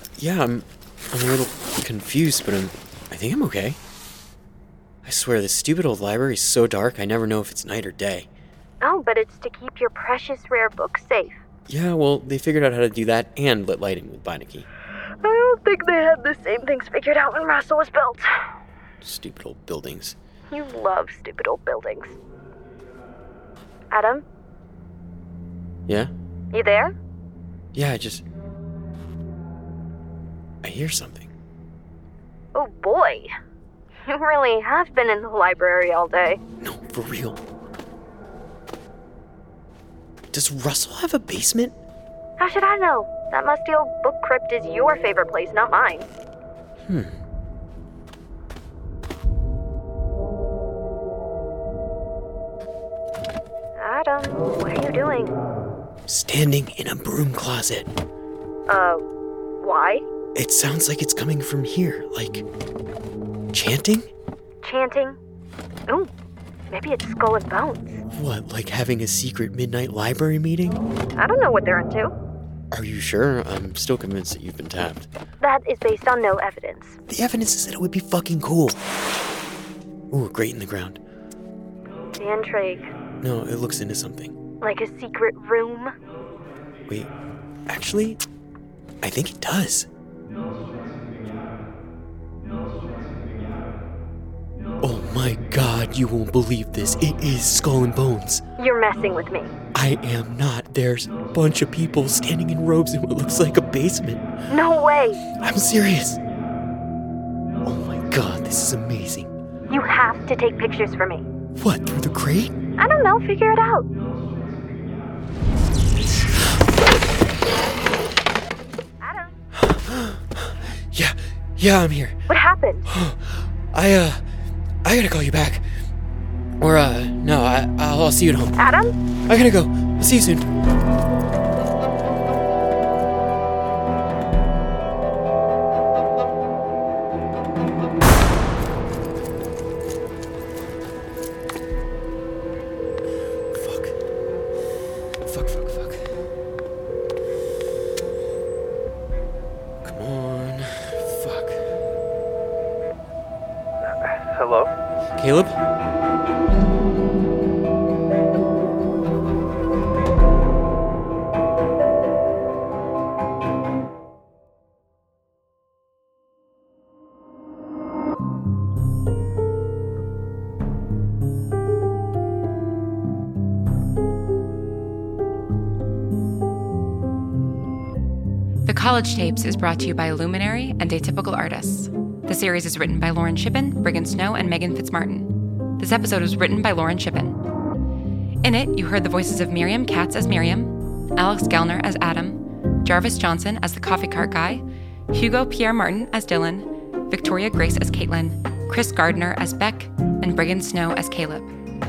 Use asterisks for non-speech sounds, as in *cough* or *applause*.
Yeah, I'm I'm a little confused, but I'm I think I'm okay. I swear this stupid old library is so dark I never know if it's night or day. Oh, but it's to keep your precious rare book safe. Yeah, well, they figured out how to do that and lit lighting with Beinecke. I don't think they had the same things figured out when Russell was built. Stupid old buildings. You love stupid old buildings. Adam, Yeah? you there? Yeah, I just. I hear something. Oh boy. *laughs* You really have been in the library all day. No, for real. Does Russell have a basement? How should I know? That musty old book crypt is your favorite place, not mine. Hmm. Adam, what are you doing? Standing in a broom closet. Uh, why? It sounds like it's coming from here, like. chanting? Chanting? Ooh, maybe it's skull and bones. What, like having a secret midnight library meeting? I don't know what they're into. Are you sure? I'm still convinced that you've been tapped. That is based on no evidence. The evidence is that it would be fucking cool. Ooh, a grate in the ground. The intrigue, No, it looks into something. like a secret room. Wait, actually, I think it does. Oh my god, you won't believe this. It is Skull and Bones. You're messing with me. I am not. There's a bunch of people standing in robes in what looks like a basement. No way! I'm serious. Oh my god, this is amazing. You have to take pictures for me. What, through the crate? I don't know, figure it out. Adam, Yeah, yeah, I'm here. what happened? I, uh, I gotta call you back. Or, uh, no, I, I'll, I'll see you at home. Adam? I gotta go. I'll see you soon. Fuck. Fuck, fuck, fuck. Come on. Fuck. Hello? Caleb? The College Tapes is brought to you by Luminary and Atypical Artists. The series is written by Lauren Shippen, Brigham Snow, and Megan Fitzmartin. This episode was written by Lauren Shippen. In it, you heard the voices of Miriam Katz as Miriam, Alex Gellner as Adam, Jarvis Johnson as the coffee cart guy, Hugo Pierre Martin as Dylan, Victoria Grace as Caitlin, Chris Gardner as Beck, and Brigham Snow as Caleb.